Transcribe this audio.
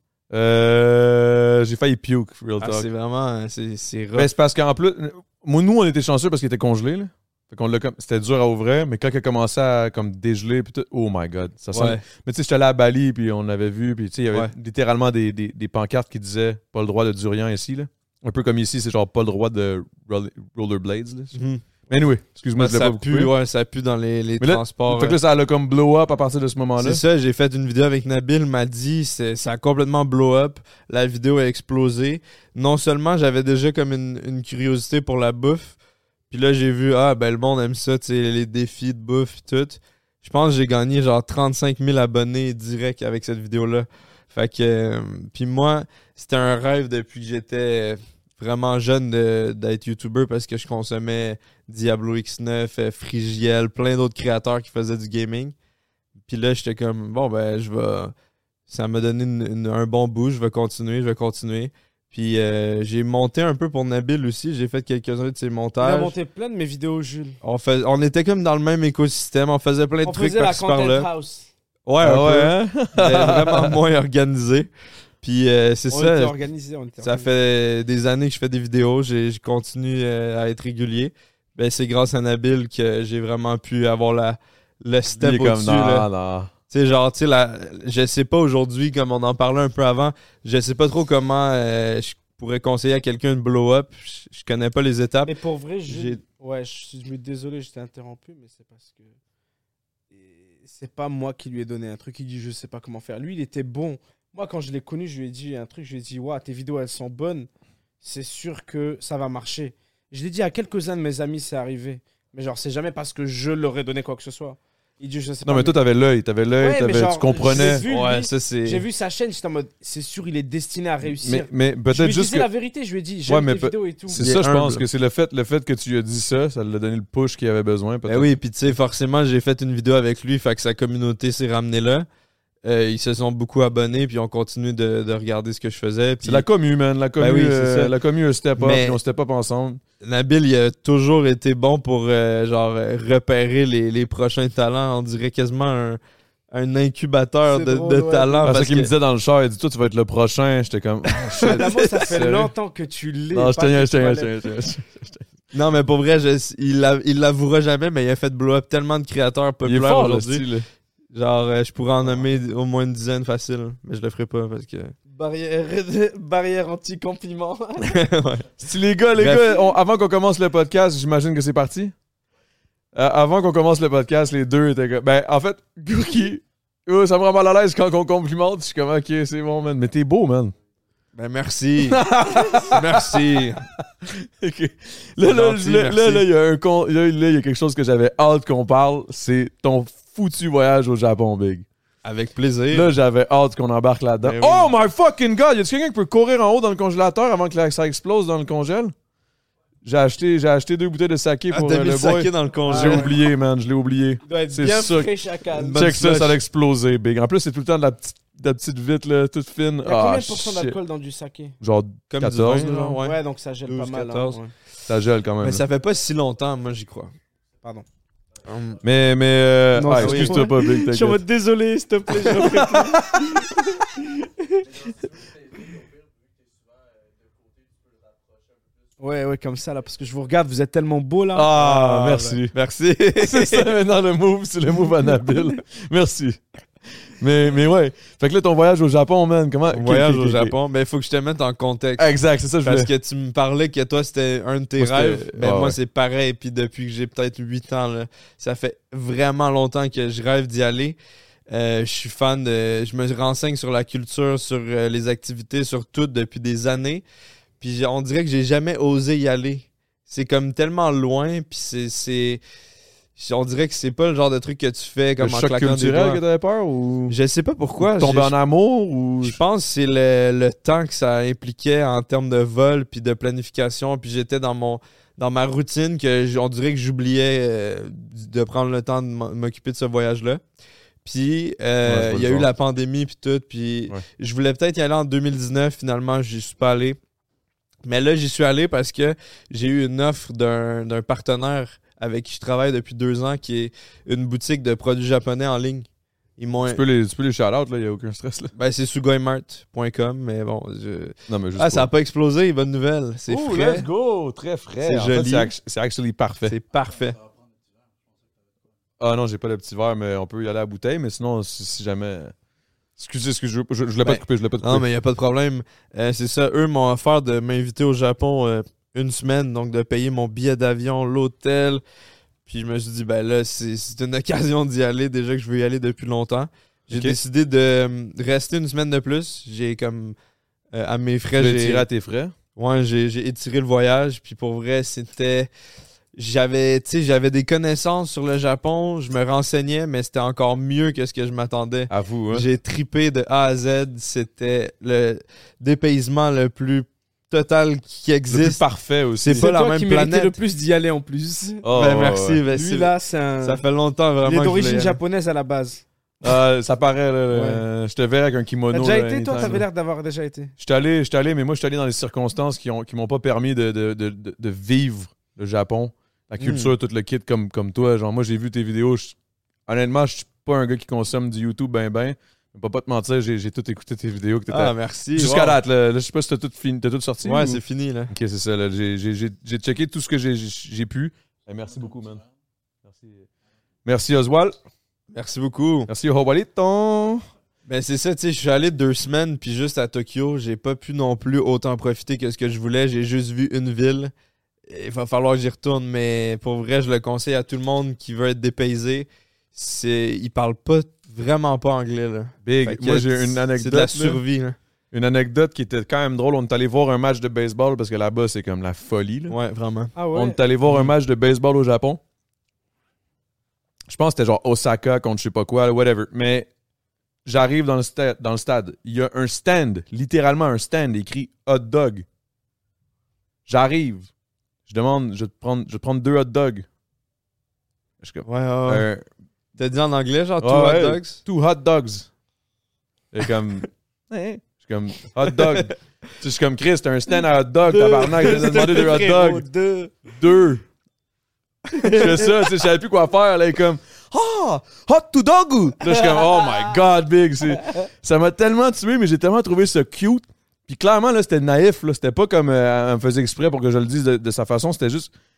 Euh, J'ai failli puke, real Ah, talk. c'est vraiment. euh, C'est c'est rough. Ben, c'est parce qu'en plus, moi, nous, on était chanceux parce qu'il était congelé, là. Fait qu'on l'a comme. C'était dur à ouvrir, mais quand il a commencé à comme dégeler, puis tout, oh my god, ça sent. Ouais. Mais tu sais, j'étais allé à Bali, puis on avait vu, puis tu sais, il y avait Ouais. littéralement des, des, des pancartes qui disaient pas le droit de durian ici, là. Un peu comme ici, c'est genre pas le droit de roll- rollerblades, là. Mhm. Mais anyway, excuse-moi, je l'ai ça, pas vous pue, couper. ouais, ça pue dans les, les Mais là, transports. fait que là, ça a comme blow up à partir de ce moment-là. C'est ça, j'ai fait une vidéo avec Nabil, m'a dit, c'est- ça a complètement blow up, la vidéo a explosé. Non seulement j'avais déjà comme une, une curiosité pour la bouffe, puis là j'ai vu, ah ben le monde aime ça, tu sais, les défis de bouffe et tout. Je pense que j'ai gagné genre 35 000 abonnés direct avec cette vidéo-là. Fait que, euh, puis moi, c'était un rêve depuis que j'étais vraiment jeune de- d'être YouTuber parce que je consommais Diablo X9, euh, Frigiel, plein d'autres créateurs qui faisaient du gaming. Puis là, j'étais comme, bon, ben, je vais. Ça m'a donné une- une- un bon bout, je vais continuer, je vais continuer. Puis euh, j'ai monté un peu pour Nabil aussi, j'ai fait quelques-uns de ses Il a montages. monté plein de mes vidéos, Jules. On, fais- on était comme dans le même écosystème, on faisait plein de On trucs faisait la par-ci content par-là. house. Ouais, Ah un ouais, peu, hein? mais vraiment moins organisé. Puis euh, c'est On était ça, organisé, on était ça organisés. fait des années que je fais des vidéos, j'ai- je continue euh, à être régulier. Ben, c'est grâce à Nabil que j'ai vraiment pu avoir la, le Il est step comme, au-dessus. non, là. non. Tu sais, genre, tu sais, la- je sais pas aujourd'hui, comme on en parlait un peu avant, je sais pas trop comment euh, je pourrais conseiller à quelqu'un de blow up. Je, je connais pas les étapes. Mais pour vrai, Jules, J'ai- ouais, je suis je suis désolé, je t'ai interrompu, mais c'est parce que et c'est pas moi qui lui ai donné un truc. Il dit, je sais pas comment faire. Lui, il était bon. Moi, quand je l'ai connu, je lui ai dit un truc. Je lui ai dit, waouh, tes vidéos, elles sont bonnes. C'est sûr que ça va marcher. Je l'ai dit à quelques-uns de mes amis, c'est arrivé. Mais genre, c'est jamais parce que je leur ai donné quoi que ce soit. Il dit, je sais Non, pas, mais toi, t'avais l'œil, t'avais l'œil, Ouais, t'avais- mais genre, tu comprenais. j'ai vu, lui, ouais, ça, c'est. J'ai vu sa chaîne, j'étais en mode, c'est sûr, il est destiné à réussir. Mais, mais je peut-être lui juste disais que. la vérité, je lui ai dit, Ouais, j'aime mais tes peut- vidéos et tout. C'est Il est ça, je pense, humble. que c'est le fait, le fait que tu lui as dit ça, ça lui a donné le push qu'il avait besoin. peut-être. Ben oui, puis tu sais, forcément, j'ai fait une vidéo avec lui, fait que sa communauté s'est ramenée là. Euh, ils se sont beaucoup abonnés, puis ont continué de, de regarder ce que je faisais. Puis C'est la commu, man. La commu, Ben oui, c'est euh, ça. la commu, un step up, Mais- puis on step up ensemble. Nabil, il a toujours été bon pour euh, genre euh, repérer les, les prochains talents. On dirait quasiment un, un incubateur C'est de, drôle, de ouais. talents. Parce, Ah, parce qu'il que- me disait dans le char, il dit Toi, tu vas être le prochain. J'étais comme. Oh, shit. Adamo, ça fait Sérieux? longtemps que tu l'es. Non, je pas que tiens, tu je tiens, vas je l'être. tiens, je tiens. Non, mais pour vrai, je- il l'a- il l'avouera jamais, mais il a fait blow up tellement de créateurs Il est populaires fort, le aujourd'hui. style. Genre, euh, je pourrais en Ah. nommer au moins une dizaine facile, mais je le ferai pas parce que. Barrière, barrière anti-compliment. Ouais. Si les gars, les Bref. gars, on- avant qu'on commence le podcast, j'imagine que c'est parti. Euh, avant qu'on commence le podcast, les deux étaient comme. Ben, en fait, Gurki, oh, ça me rend mal à l'aise quand on complimente. Je suis comme, ok, c'est bon, man. Mais t'es beau, man. Ben merci. merci. Ok. Là, là, Gentil, là, là, merci. là, il y a un con- là, là, il y a quelque chose que j'avais hâte qu'on parle. C'est ton foutu voyage au Japon, Big. Avec plaisir. Là, j'avais hâte qu'on embarque là-dedans. Ben oui. Oh my fucking god! Y a quelqu'un qui peut courir en haut dans le congélateur avant que la- ça explose dans le congèle? J'ai acheté, j'ai acheté deux bouteilles de saké ah, pour t'as euh, mis le le boy. saké dans le J'ai congé. oublié, man, je l'ai oublié. Il doit être C'est bien ça. frais, chacal. Bonne- Check ça, slush. ça a explosé, big. En plus, c'est tout le temps de la petite, de la petite vite, là, toute fine. Il y a Ah, combien de pourcents shit. d'alcool dans du saké Genre Comme 14, du vin, genre. genre, ouais. donc ça gèle 12, pas mal. hein, 14. ouais. Ça gèle quand même. Mais là. ça fait pas si longtemps, moi j'y crois. Pardon. Hum. Mais, mais, euh, Non, ah, c'est- excuse-toi pas, big, Je suis en t'inquiète. mode désolé, s'il te plaît. je reprends. ouais, ouais, comme ça là, parce que je vous regarde, vous êtes tellement beau là. Ah, Ah, merci. Merci. c'est ça maintenant le move, c'est le move Annabelle. Merci. Mais, mais ouais. Fait que là, ton voyage au Japon, man, comment. Mon voyage ok, au ok, ok. Japon, mais il faut que je te mette en contexte. Exact, c'est ça, je Parce voulais. que tu me parlais que toi, c'était un de tes Moi, c'était- Ah rêves. Ben, ouais, moi, ouais. c'est pareil. Puis depuis que j'ai peut-être 8 ans, là, ça fait vraiment longtemps que je rêve d'y aller. Euh, je suis fan de. Je me renseigne sur la culture, sur euh, les activités, sur tout depuis des années. Puis j'ai- on dirait que j'ai jamais osé y aller. C'est comme tellement loin. Puis c'est- c'est. On dirait que c'est pas le genre de truc que tu fais comme Le en choc claquant des culturel doigts. que t'avais peur ou. Je sais pas pourquoi. Tomber je- en amour ou. je pense que c'est le, le temps que ça impliquait en termes de vol puis de planification. Puis j'étais dans mon dans ma routine que j- on dirait que j'oubliais euh, de prendre le temps de m'en- m'occuper de ce voyage-là. Puis Ouais, je euh, vois il y a le eu genre. la pandémie puis tout. Puis Ouais. je voulais peut-être y aller en 2019. Finalement, j'y suis pas allé. Mais là, j'y suis allé parce que j'ai eu une offre d'un d'un partenaire avec qui je travaille depuis deux ans qui est une boutique de produits japonais en ligne. Ils m'ont Tu peux les, tu peux les shout-out, là, y a aucun stress, là. ben, c'est sugoimart.com, mais bon. je- Non, mais juste. Ah, ça n'a pas explosé, bonne nouvelle. C'est Ouh, frais. let's go, très frais. C'est En fait, joli. C'est act- c'est actually parfait. C'est parfait. Ah non, j'ai pas le petit verre, mais on peut y aller à la bouteille, mais sinon, si, si jamais. Excusez, excusez, je, je, je voulais pas Ben, te couper, je voulais pas te couper. Non, mais il n'y a pas de problème. Euh, c'est ça, eux m'ont offert de m'inviter au Japon euh, une semaine, donc de payer mon billet d'avion, l'hôtel. Puis je me suis dit, ben là, c'est c'est une occasion d'y aller, déjà que je veux y aller depuis longtemps. J'ai Ok. décidé de euh, rester une semaine de plus. J'ai comme. euh, à mes frais, Tu l'as j'ai. tiré à tes frais. Ouais, j'ai j'ai étiré le voyage, puis pour vrai, c'était... J'avais, tu sais, j'avais des connaissances sur le Japon, je me renseignais, mais c'était encore mieux que ce que je m'attendais. À vous, hein. J'ai tripé de A à Z, c'était le dépaysement le plus total qui Le plus existe. parfait aussi. C'est C'est pas la toi même qui méritais planète. le plus d'y aller en plus. Oh, Ben, ouais, merci, ouais. ben, Lui c'est- là, c'est un. ça fait longtemps vraiment. Il que est je hein. d'origine voulais- japonaise à la base. Euh, ça paraît, là, là, je te verrai avec un kimono. T'as déjà là, été toi anytime, T'avais là. l'air d'avoir déjà été. J'étais allé, j'étais allé, mais moi, j'étais allé dans des circonstances qui ont, qui m'ont pas permis de, de, de, de- de vivre le Japon, la culture, tout le kit comme, comme toi. Genre, moi, j'ai vu tes vidéos. je- honnêtement, je suis pas un gars qui consomme du YouTube ben ben. Je peux pas te mentir, j'ai, j'ai tout écouté tes vidéos que t'étais. Ah, merci. Jusqu'à wow. date, là, Là, je sais pas si t'as tout fini, t'as tout sorti. Ouais, ou- c'est fini, là. Ok, c'est ça. là. J'ai, j'ai- j'ai- j'ai checké tout ce que j'ai, j'ai- j'ai pu. Eh, merci beaucoup, man. Merci. Merci Oswald. Merci beaucoup. Merci Howaliton. Ben c'est ça, tu sais, je suis allé deux semaines, puis juste à Tokyo, j'ai pas pu non plus autant profiter que ce que je voulais. J'ai juste vu une ville. Il va falloir que j'y retourne, mais pour vrai, je le conseille à tout le monde qui veut être dépaysé. C'est, ils parlent pas vraiment pas anglais là. Fait Big. que Moi, j'ai c'est- une C'est anecdote. de la là. survie. hein. là. Une anecdote qui était quand même drôle, on est allé voir un match de baseball parce que là-bas c'est comme la folie. là. Ouais, vraiment. Ah On ouais. est allé voir un match de baseball au Japon. Je pense que c'était genre Osaka contre je sais pas quoi, whatever. Mais j'arrive dans, le sta- dans le stade. Il y a un stand, littéralement un stand écrit hot dog. J'arrive. Je demande, je vais te prendre, je vais te prendre deux hot dogs. Je suis comme, Ouais, ouais, ouais. euh, T'as dit en anglais, genre, two Ouais, ouais. hot dogs? two hot dogs. Et comme, je suis comme, hot dog. Tu sais, Je suis comme, Chris, t'as un stand à hot dog, tabarnak, je viens de demander deux hot dogs. Deux. Deux. je fais ça, tu sais, je savais plus quoi faire, là, et comme, ah, hot to dog. Là, je suis comme, oh my god, big. c'est- Ça m'a tellement tué, mais j'ai tellement trouvé ça cute. Puis clairement, là, c'était naïf, là, c'était pas comme, euh, elle me faisait exprès pour que je le dise de, de sa façon, c'était juste.